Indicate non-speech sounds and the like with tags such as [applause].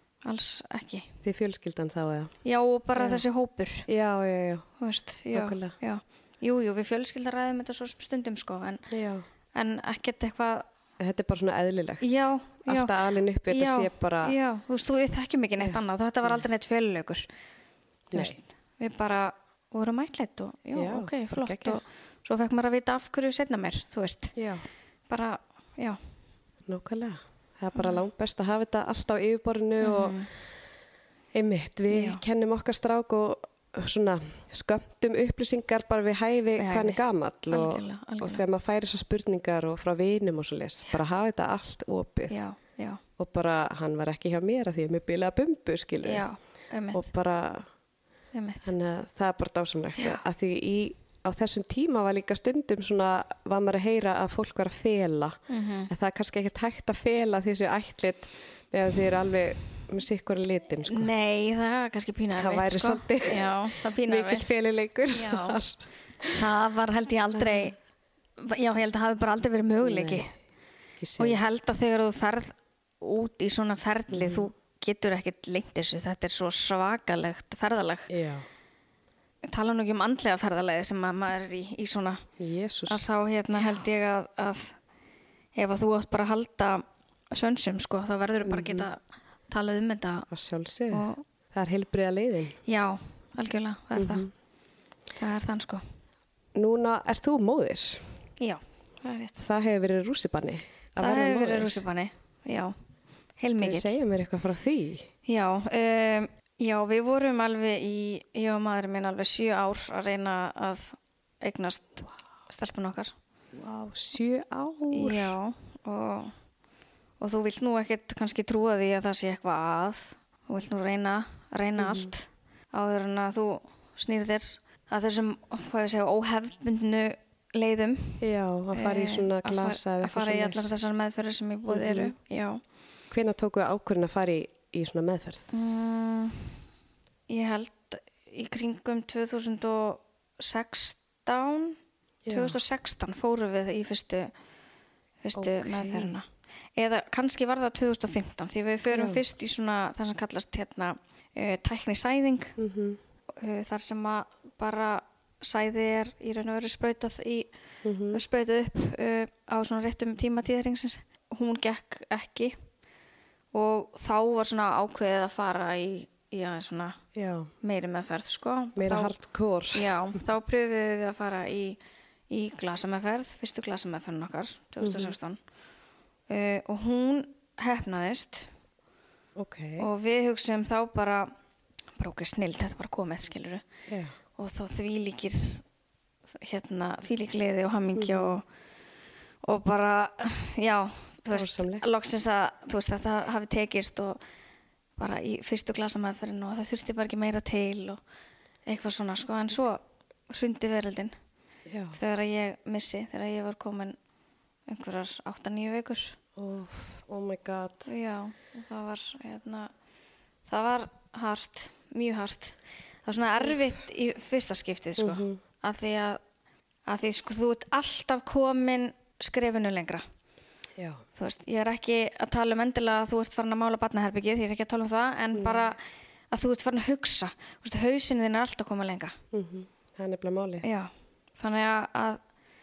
alls ekki. þið fjölskyldan þá eða Já, og bara þessi hópur, Já, já, já, þú veist, já, Nákvæmlega. já. Jú, jú, við fjölskyldar ræðum þetta svo sem stundum, sko, en, já. en ekkert eitthvað, Þetta er bara svona eðlilegt já, já. Alltaf alin upp í þetta já, sé bara Já, þú veist, þú við þekkjum ekki neitt annað, þetta var aldrei neitt fjölulegur. Nei. Við bara vorum ætlætt og, já, Já, ok, bara flott, geggjað. og svo fekk maður að vita af hverju setna mér, þú veist, Já, bara, já, nákvæmlega. Það er Mhm. bara langt best að hafa þetta allt á yfirborðinu og einmitt, við Já. kennum okkar strák og svona skömmtum upplýsingar bara við hæfi Við hvað hann er hæfi. gamall og, Algjörlega, algjörlega. og þegar maður færi þessar spurningar og frá vinum og svo bara hafa þetta allt opið já, já, og bara hann var ekki hjá mér að því að mér bilaði bumbu skilur já, og ömmit, bara ömmit, þannig að það er bara dásamlegt að því í, á þessum tíma var líka stundum svona var maður að heyra að fólk var að fela Mhm. en það er kannski ekkert hægt að fela því þessu ætlit meðan þið eru alveg með sikkur litin sko. Nei, það var kannski pínar það væri sko. svolítið Já, það [laughs] pínar mikill felileikur Já. [laughs] þar. Það var held ég aldrei, já ég held að það hafi bara aldrei verið möguleiki Nei, ekki og séns. ég held að þegar þú ferð út í svona ferli, þú getur ekkert lengt þessu, þetta er svo svakalegt ferðalag. Já, Tala nú ekki um andlega ferðalagi sem að maður er í, í svona, jésús. að þá hérna held ég að, að ef að þú átt bara að halda sönsum sko, þá verður bara að geta talað um þetta. Að sjálfsögðu. Og- Það er heilbriða leiðin. Já, algjörlega, það er það. Það er þann sko. Núna, er þú móðir? Já, það er rétt. Það hefur verið rússipanni. að Það verða hefur verið móðir. rússipanni, já, heilmikið. Þau segja mér eitthvað frá því. Já, um, já, við vorum alveg í, ég og maður minn alveg sjö ár að reyna að eignast stelpun okkar. Vá, sjö ár. Já, og, og þú vilt nú ekkert kannski trúa því að það sé eitthvað að, þú vilt nú reyna, reyna Mhm. allt áður en að þú snýr þér að þessum, hvað ég segja, óhefbundnu leiðum. Já, að fara í eh, svona að fara- glasa eða Að fara í svoleiðis. Mhm. allar þessar meðferðir sem ég búið eru, já. Hvenær tókuðu ákvörðin að fara í, í svona meðferð? Mm, ég held í kringum 2016 Já. 2016 fórum við í fyrstu, fyrstu Ókei. meðferðina eða kannski var það 2015 því við förum Já. fyrst í svona það sem kallast hérna uh, tæknisæðing Mm -hmm. uh, þar sem að bara sæði er í raun og veru sprautað í mhm. sprautað upp uh, á svona réttum tímatíðringsins hún gekk ekki og þá var svona ákveðið að fara í, í aðeins svona Já, meiri meðferð sko meira þá, hardcore. Já, þá pröfuðum við að fara í, í glasameðferð, fyrstu glasameðferðin okkar 2016 Mhm. uh, og hún hefnaðist Ok, og við hugsaum þá bara bara okkur snill, þetta er bara komið skiluru já. og þá því líkir hérna, því lík gleði og hammingi og, og bara já, þú veist, Dásamlegt. loksins að þú veist, þetta hafi tekist og bara í fyrstu glasamæðferðin og það þurfti bara ekki meira til og eitthvað svona, sko, en svo hrundi veröldin já. þegar ég missi, þegar ég var komin einhverjar 8-9 vikur Oh, oh my god. já, og það var hérna, það var hart mjög hart það var svona erfitt í fyrsta skiptið Mhm. sko, að því að, að því sko þú ert alltaf komin skrefinu lengra Já, þú veist, ég er ekki að tala um endilega að þú ert farin að mála batnaherbyggið, ég er ekki að tala um það en bara að þú ert farin að hugsa þú veist, hausinu þinn er alltaf að koma lengra mm það er nefnilega málið. Já, þannig að, að,